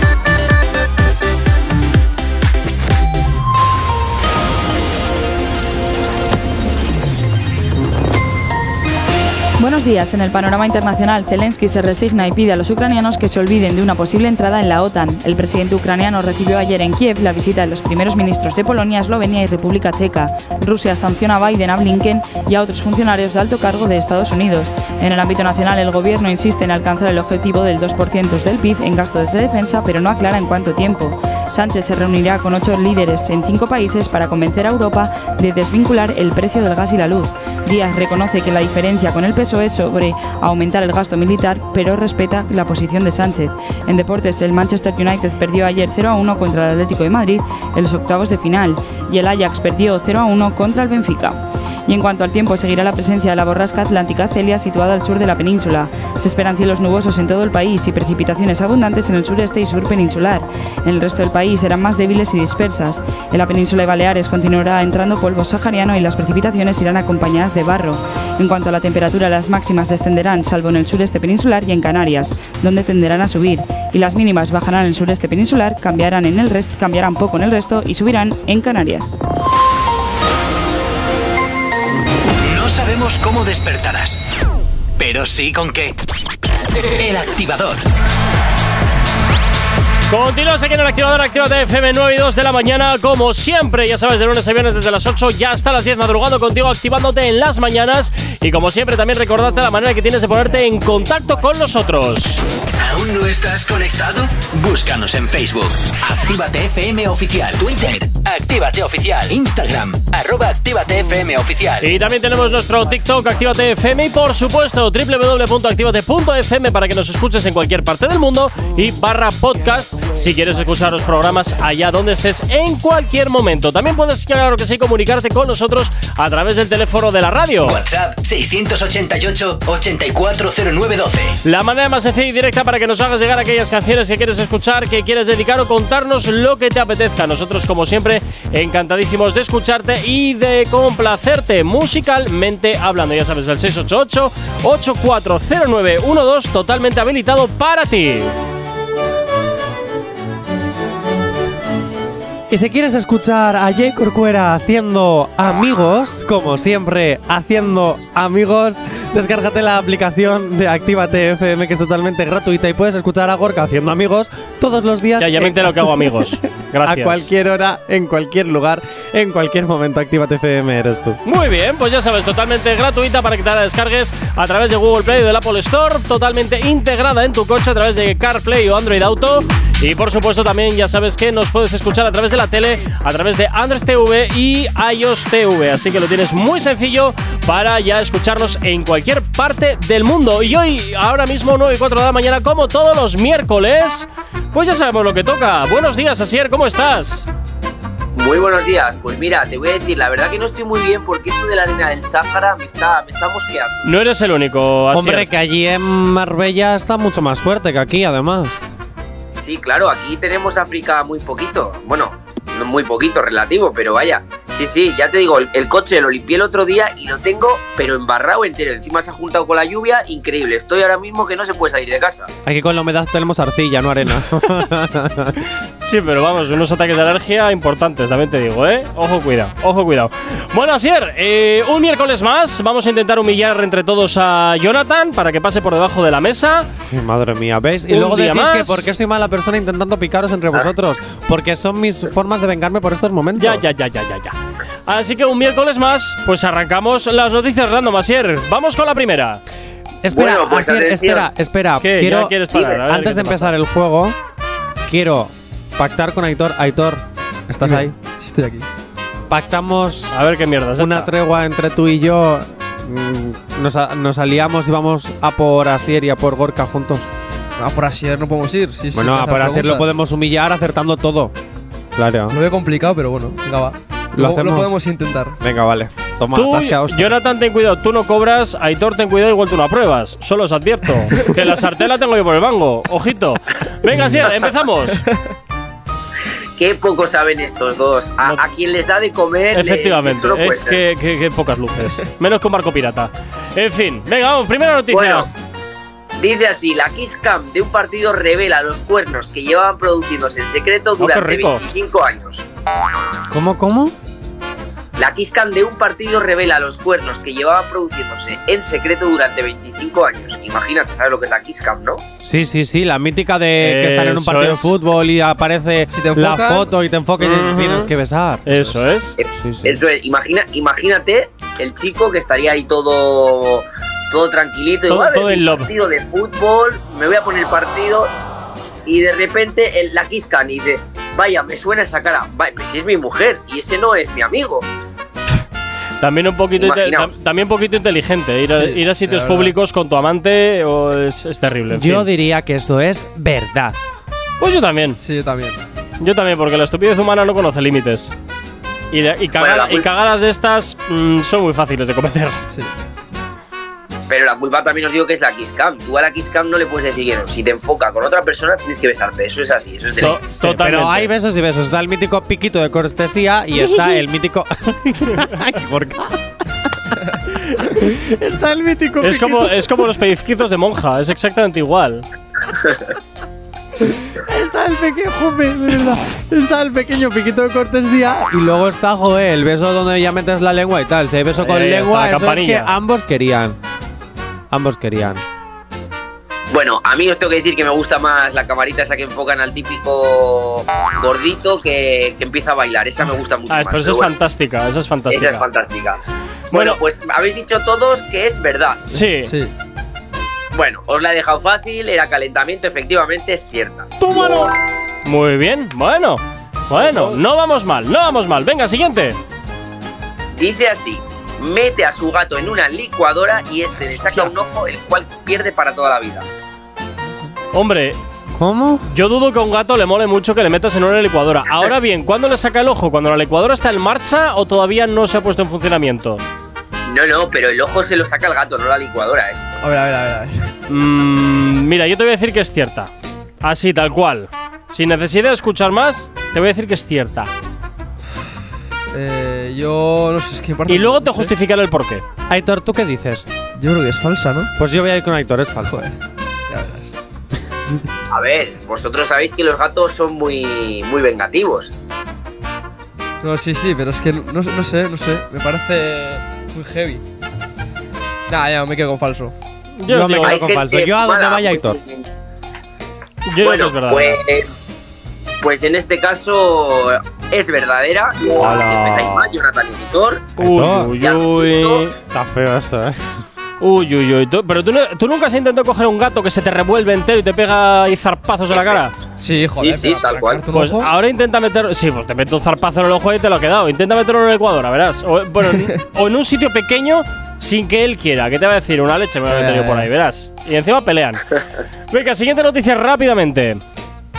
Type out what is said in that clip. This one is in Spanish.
Buenos días. En el panorama internacional, Zelensky se resigna y pide a los ucranianos que se olviden de una posible entrada en la OTAN. El presidente ucraniano recibió ayer en Kiev la visita de los primeros ministros de Polonia, Eslovenia y República Checa. Rusia sanciona a Biden, a Blinken y a otros funcionarios de alto cargo de Estados Unidos. En el ámbito nacional, el gobierno insiste en alcanzar el objetivo del 2% del PIB en gastos de defensa, pero no aclara en cuánto tiempo. Sánchez se reunirá con ocho líderes en cinco países para convencer a Europa de desvincular el precio del gas y la luz. Díaz reconoce que la diferencia con el PSOE es E sobre aumentar el gasto militar, pero respeta la posición de Sánchez. En deportes, el Manchester United perdió ayer 0-1 contra el Atlético de Madrid en los octavos de final y el Ajax perdió 0-1 contra el Benfica. Y en cuanto al tiempo, seguirá la presencia de la borrasca atlántica Celia situada al sur de la península. Se esperan cielos nubosos en todo el país y precipitaciones abundantes en el sureste y sur peninsular. En el resto del país serán más débiles y dispersas. En la península de Baleares continuará entrando polvo sahariano y las precipitaciones irán acompañadas de barro. En cuanto a la temperatura, las máximas descenderán, salvo en el sureste peninsular y en Canarias, donde tenderán a subir. Y las mínimas bajarán en el sureste peninsular, cambiarán, en el rest- cambiarán poco en el resto y subirán en Canarias. No sabemos cómo despertarás, pero sí con qué. El activador. Continuas aquí en el activador activa de FM 9 y 2 de la mañana, como siempre, ya sabes, de lunes a viernes desde las 8 ya hasta las 10 madrugando contigo, activándote en las mañanas. Y como siempre, también recordarte la manera que tienes de ponerte en contacto con nosotros. ¿Aún no estás conectado? Búscanos en Facebook. Actívate FM Oficial. Twitter. Actívate Oficial. Instagram. Arroba Actívate FM Oficial. Y también tenemos nuestro TikTok, Actívate FM y por supuesto www.activate.fm para que nos escuches en cualquier parte del mundo y barra podcast si quieres escuchar los programas allá donde estés en cualquier momento. También puedes, claro que sí, comunicarte con nosotros a través del teléfono de la radio. WhatsApp 688 840912. La manera más sencilla y directa para que nos hagas llegar aquellas canciones que quieres escuchar, que quieres dedicar o contarnos lo que te apetezca. Nosotros, como siempre, encantadísimos de escucharte y de complacerte musicalmente hablando. Ya sabes, el 688-840912 totalmente habilitado para ti. Y si quieres escuchar a Jay Corcuera haciendo amigos, como siempre, haciendo amigos, descárgate la aplicación de Actívate FM que es totalmente gratuita y puedes escuchar a Gorka haciendo amigos todos los días. Ya, ya me en- entero que hago amigos. Gracias. A cualquier hora, en cualquier lugar, en cualquier momento. Actívate FM eres tú. Muy bien, pues ya sabes, totalmente gratuita para que te la descargues a través de Google Play o del Apple Store, totalmente integrada en tu coche a través de CarPlay o Android Auto. Y por supuesto también ya sabes que nos puedes escuchar a través de la tele, a través de Android TV y iOS TV. Así que lo tienes muy sencillo para ya escucharnos en cualquier parte del mundo. Y hoy, ahora mismo 9 y 4 de la mañana, como todos los miércoles, pues ya sabemos lo que toca. Buenos días, Asier, ¿cómo estás? Muy buenos días. Pues mira, te voy a decir, la verdad que no estoy muy bien porque esto de la arena del Sáhara me está, me está mosqueando. No eres el único, Asier. Hombre, que allí en Marbella está mucho más fuerte que aquí, además. Sí, claro, aquí tenemos África muy poquito. Bueno, no muy poquito, relativo, pero vaya. Sí, sí, ya te digo, el, el coche lo limpié el otro día y lo tengo, pero embarrado entero. Encima se ha juntado con la lluvia, increíble. Estoy ahora mismo que no se puede salir de casa. Aquí con la humedad tenemos arcilla, no arena. Sí, pero vamos, unos ataques de alergia importantes, también te digo, ¿eh? Ojo, cuidado, ojo, cuidado. Bueno, Asier, eh, un miércoles más. Vamos a intentar humillar entre todos a Jonathan para que pase por debajo de la mesa. Ay, Madre mía, ¿veis? Y Un luego día decís que más. porque soy mala persona intentando picaros entre vosotros. Porque son mis formas de vengarme por estos momentos. Ya, ya, ya, ya, ya, ya. Así que un miércoles más, pues arrancamos las noticias random, Asier. Vamos con la primera. Espera, Bueno, pues Asier, atención. espera, espera. ¿Qué? Quiero, ¿Ya quieres parar? A ver qué antes de te pasa. empezar el juego, quiero pactar con Aitor. Aitor, ¿estás ahí? Sí, estoy aquí. pactamos A ver qué mierda es una esta. tregua entre tú y yo, mm, nos, a- nos aliamos y vamos a por Asier y a por Gorka juntos. Ah, por Asier no podemos ir. Sí, sí, bueno, hacer a por Asier lo preguntas. podemos humillar acertando todo. Claro. Lo veo complicado, pero bueno, venga, va. ¿Lo hacemos? podemos intentar. Venga, vale. Toma, Tú, atasca, hostia. Jonathan, ten cuidado, tú no cobras, Aitor, ten cuidado, igual tú no apruebas. Solo os advierto que la sartén la tengo yo por el mango. Ojito. Venga, Sier, empezamos. Qué poco saben estos dos. A, a quien les da de comer. le- Efectivamente, solo puede es ser. que, que- que pocas luces. Menos que un barco pirata. En fin, venga, vamos, primera noticia. Bueno, dice así: la Kiss Cam de un partido revela los cuernos que llevaban produciéndose en secreto Oh, qué durante rico. 25 años. ¿Cómo, cómo? La Kiss Cam de un partido revela los cuernos que llevaban produciéndose en secreto durante 25 años. Imagínate, ¿sabes lo que es la Kiss Cam, no? Sí, sí, sí, la mítica de que están en un Eso partido es. de fútbol y aparece Si te la enfocan- foto y te enfocan Ujú. y tienes que besar. Eso es. Ef- Sí, sí. Eso es, imagina, imagínate el chico que estaría ahí todo, todo tranquilito, Todo- igual todo en love. partido de fútbol, me voy a poner el partido y de repente el, la quiscan y dice, vaya, me suena esa cara, vaya, pues si es mi mujer y ese no es mi amigo. También un poquito, inte- Imaginaos. tam- también poquito inteligente. Ir a, Sí, ir a sitios la verdad. públicos con tu amante o es, es terrible. en Yo fin. diría que eso es verdad. Pues yo también. Sí, yo también. Yo también, porque la estupidez humana no conoce límites. Y, de- y cagada- Bueno, la y cul- cagadas de estas mm, son muy fáciles de cometer. Sí. Pero la culpa también os digo que es la quiscan. Tú a la quiscan no le puedes decir que no. Si te enfoca con otra persona tienes que besarte. Eso es así, eso es de So- ley. totalmente. Pero hay besos y besos. Está el mítico piquito de cortesía y está el mítico. Ay, ¿por qué? está el mítico es, piquito. como, es como los pellizquitos de monja, es exactamente igual. Está el pequeño, joder, de verdad. Está el pequeño piquito de cortesía y luego está, joder, el beso donde ya metes la lengua y tal. Si hay beso Ahí, Eh, con ahí está lengua, la eso es que campanilla. ambos querían. Ambos querían. Bueno, a mí os tengo que decir que me gusta más la camarita esa que enfocan al típico gordito que, que empieza a bailar. Esa me gusta mucho Ah, más. pero esa pero es bueno, fantástica, esa es fantástica. esa es fantástica. Bueno. Bueno, pues habéis dicho todos que es verdad. Sí. Sí. Bueno, os la he dejado fácil, era calentamiento, efectivamente es cierta. Muy bien, bueno. Bueno, no vamos mal, no vamos mal. Venga, siguiente. Dice así, mete a su gato en una licuadora y este le saca Hostia. un ojo el cual pierde para toda la vida. Hombre, ¿Cómo? yo dudo que a un gato le mole mucho que le metas en una licuadora. Ahora bien, ¿cuándo le saca el ojo? ¿Cuando la licuadora está en marcha o todavía no se ha puesto en funcionamiento? No, no, pero el ojo se lo saca el gato, no la licuadora, eh. A ver, a ver, a ver. a ver. Mm, mira, yo te voy a decir que es cierta. Así, tal cual. Sin necesidad de escuchar más, te voy a decir que es cierta. Eh, yo no sé, es que aparte- Y luego te no sé. justificaré el porqué. Aitor, ¿tú qué dices? Yo creo que es falsa, ¿no? Pues yo voy a ir con Aitor, es falso. eh. Joder. Ya verás. A ver, vosotros sabéis que los gatos son muy, muy vengativos. No, sí, sí, pero es que no, no sé- no sé, no sé. Me parece muy heavy. Nah, ya, me quedo con falso. Yo, Yo os digo, me quedo yo Hay con gente falso. Yo a donde mala, vaya, muy Héctor. inteligente. digo que bueno, es verdad. pues, pues en este caso es verdadera. Ala. Empezáis mal, Jonathan y Héctor. Aitor, Uy, uy, ya lo uy. siento. Está feo esto, eh. Uy, uy, uy. Tú- Pero tú, no- tú nunca has intentado coger un gato que se te revuelve entero y te pega y zarpazos en la cara. Sí, joder. sí, pero tal para cual. quedarte un Pues ojo, ahora intenta meter. Sí, pues te meto un zarpazo en el ojo y te lo ha quedado. Intenta meterlo en el Ecuador, verás. O, bueno, en- o en un sitio pequeño sin que él quiera. ¿Qué te va a decir? Una leche me voy a meter yo por ahí, verás. Y encima pelean. Venga, siguiente noticia rápidamente.